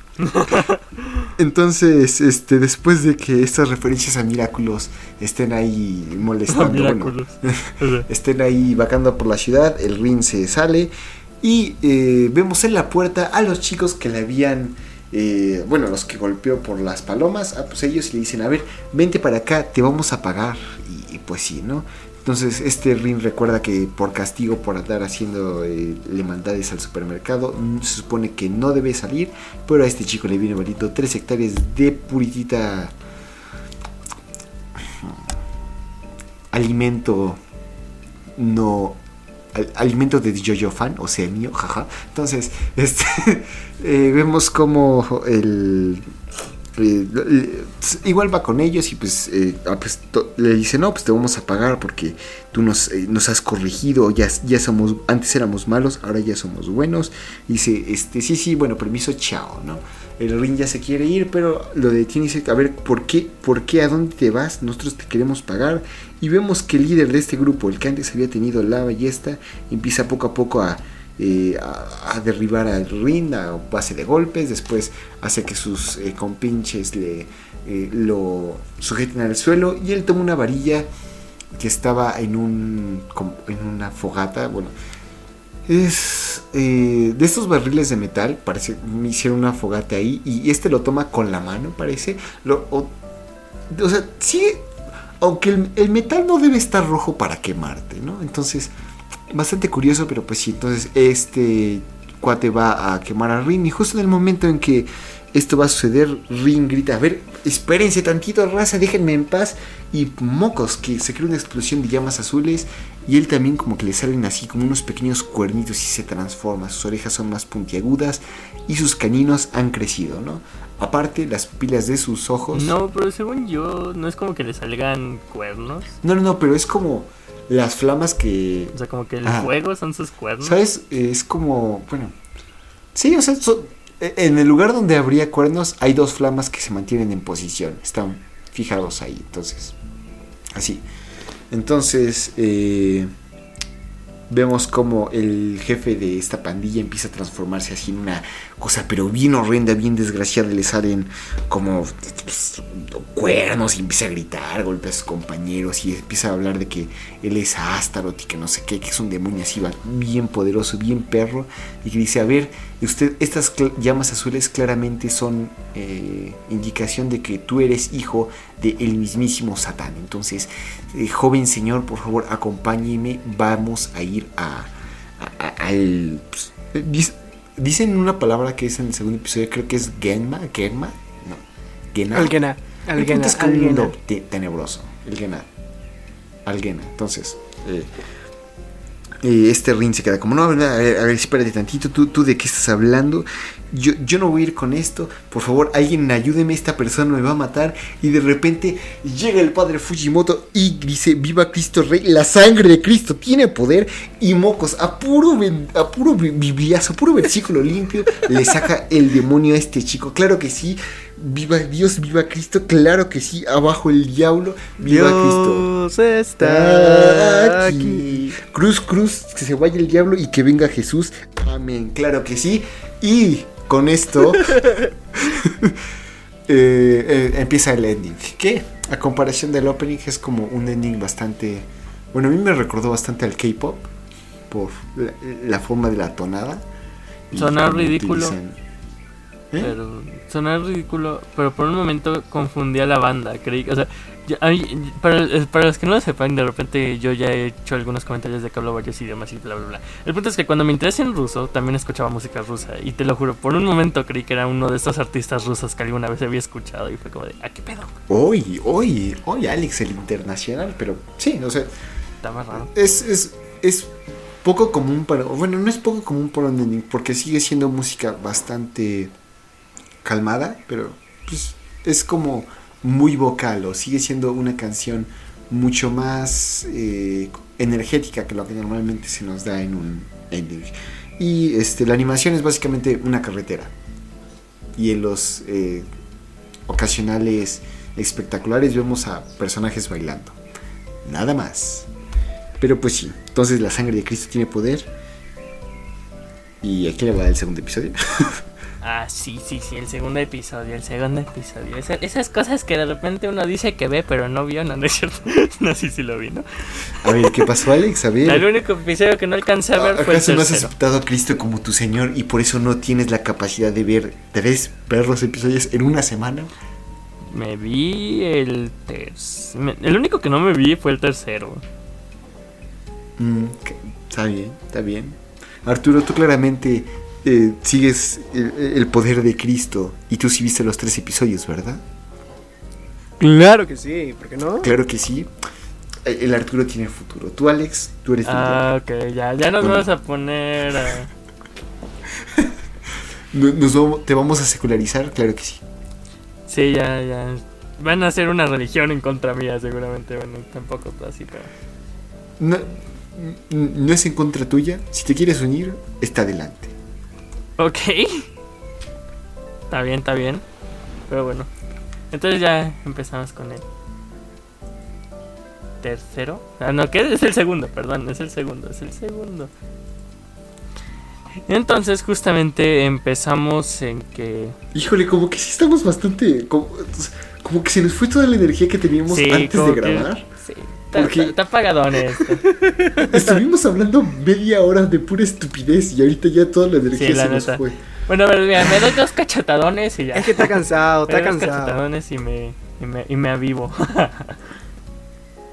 Entonces, este, después de que estas referencias a Miraculous estén ahí molestando, bueno, estén ahí vagando por la ciudad, el Rin se sale y eh, vemos en la puerta a los chicos que le habían, eh, bueno, los que golpeó por las palomas, ah, pues ellos le dicen, a ver, vente para acá, te vamos a pagar. Y, y pues sí, ¿no? Entonces este Rin recuerda que por castigo por andar haciendo eh, le maldades al supermercado, mm, se supone que no debe salir, pero a este chico le viene bonito 3 hectáreas de puritita alimento no al- alimento de Jojo fan, o sea mío, jaja. Entonces, este eh, vemos como el igual va con ellos y pues, eh, ah, pues, le dice no pues te vamos a pagar porque tú nos, eh, nos has corregido ya, ya somos antes éramos malos ahora ya somos buenos dice este sí sí bueno permiso chao no el ring ya se quiere ir pero lo detiene y dice a ver por qué por qué a dónde te vas nosotros te queremos pagar y vemos que el líder de este grupo el que antes había tenido la ballesta empieza poco a poco a eh, a, derribar al ring a base de golpes. Después hace que sus eh, compinches le, eh, lo sujeten al suelo. Y él toma una varilla que estaba en, un, en una fogata. Bueno, es eh, de estos barriles de metal. Parece me hicieron una fogata ahí. Y este lo toma con la mano, parece. Lo, o sea, sigue. Aunque el, el metal no debe estar rojo para quemarte, ¿no? Entonces bastante curioso, pero pues sí, entonces este cuate va a quemar a Rin y justo en el momento en que esto va a suceder, Rin grita, a ver, espérense tantito, raza, déjenme en paz. Y mocos, que se crea una explosión de llamas azules y él también como que le salen así como unos pequeños cuernitos y se transforma. Sus orejas son más puntiagudas y sus caninos han crecido, ¿no? Aparte, las pupilas de sus ojos... No, pero según yo, no es como que le salgan cuernos. no, no, no, pero es como las flamas que O sea, como que el Ajá. fuego son sus cuernos. ¿Sabes? Es como, bueno, sí, o sea, son- e- en el lugar donde habría cuernos hay dos flamas que se mantienen en posición, están fijados ahí, entonces, así. Entonces, eh, vemos como el jefe de esta pandilla empieza a transformarse así en una cosa, pero bien horrenda, bien desgraciada, le salen como pues, cuernos y empieza a gritar, golpea a sus compañeros y empieza a hablar de que él es Astaroth y que no sé qué, que es un demonio así va- bien poderoso, bien perro, y que dice, a ver, usted, estas llamas azules claramente son eh, indicación de que tú eres hijo del mismísimo Satán. Entonces, eh, joven señor, por favor, acompáñeme, vamos a ir a, al... pues, dicen una palabra que es en el segundo episodio, creo que es Genma, Genma, no, Gena. Alguena. Alguena. es que un mundo te- tenebroso. El Gena. Alguena. Entonces, eh, eh, este Rin se queda como, no, a ver, a ver, espérate tantito, ¿tú, tú de qué estás hablando? Yo, yo no voy a ir con esto, por favor, alguien ayúdeme, esta persona me va a matar. Y de repente llega el padre Fujimoto y dice, viva Cristo Rey, la sangre de Cristo tiene poder. Y mocos, a puro, a puro bi- bibliazo, a puro versículo limpio, le saca el demonio a este chico. Claro que sí, viva Dios, viva Cristo, claro que sí, abajo el diablo, viva Cristo. Dios está aquí. Cruz, cruz, que se vaya el diablo y que venga Jesús. Amén. Claro que sí. Y con esto eh, eh, empieza el ending. Que a comparación del opening es como un ending bastante... Bueno, a mí me recordó bastante al K-Pop por la, la forma de la tonada. Sonar ridículo. utilizan- ¿Eh? Pero sonar ridículo, pero por un momento confundí a la banda. Creí, o sea, yo- a mí- para, eh, para los que no lo sepan, de repente yo ya he hecho algunos comentarios de que hablo varios idiomas y bla, bla, bla. El punto es que cuando me interesé en ruso, también escuchaba música rusa. Y te lo juro, por un momento creí que era uno de estos artistas rusos que alguna vez había escuchado. Y fue como de, ¿a qué pedo? Hoy, hoy, hoy Alex el internacional, pero sí, o sea, Está más raro. es, es, es poco común para. Bueno, no es poco común para un porque sigue siendo música bastante calmada, pero pues, es como muy vocal, o sigue siendo una canción mucho más eh, energética que lo que normalmente se nos da en un ending. Y este, la animación es básicamente una carretera. Y en los eh, ocasionales espectaculares vemos a personajes bailando. Nada más. Pero pues sí, entonces la sangre de Cristo tiene poder. ¿Y aquí le va el segundo episodio? Ah, sí, sí, sí, el segundo episodio, el segundo episodio. esas cosas que de repente uno dice que ve, pero no vio, no, no es cierto. no, sí, sí lo vi, ¿no? A ver, ¿qué pasó, Alex? A ver. El único episodio que no alcancé a ver fue el ¿Acaso no has aceptado a Cristo como tu Señor y por eso no tienes la capacidad de ver, ¿debes ver los episodios en una semana? Me vi el tercero. El único que no me vi fue el tercero. Mm, está bien, está bien. Arturo, tú claramente eh, sigues el, poder de Cristo y tú sí viste los tres episodios, ¿verdad? Claro que sí, ¿por qué no? Claro que sí. Eh, el Arturo tiene futuro. Tú, Alex, tú eres Ah, ok, ya, ya nos vamos a poner ¿Te vamos a secularizar? Claro que sí. Sí, ya, ya. Van a hacer una religión en contra mía, seguramente. Bueno, tampoco así, pero. No, no es en contra tuya. Si te quieres unir, está adelante. Ok. Está bien, está bien. Pero bueno. Entonces ya empezamos con el tercero. Ah, no, que es el segundo, perdón, es el segundo, es el segundo. Entonces justamente empezamos en que... Híjole, como que sí estamos bastante... Como, que se nos fue toda la energía que teníamos antes de grabar. sí, está, apagadón esto. Estuvimos hablando media hora de pura estupidez y ahorita ya toda la energía se nos fue. Bueno, a ver, mira, me doy dos cachetadones y ya. Es que está cansado, está cansado. Dos cachetadones y me, y me, y me avivo.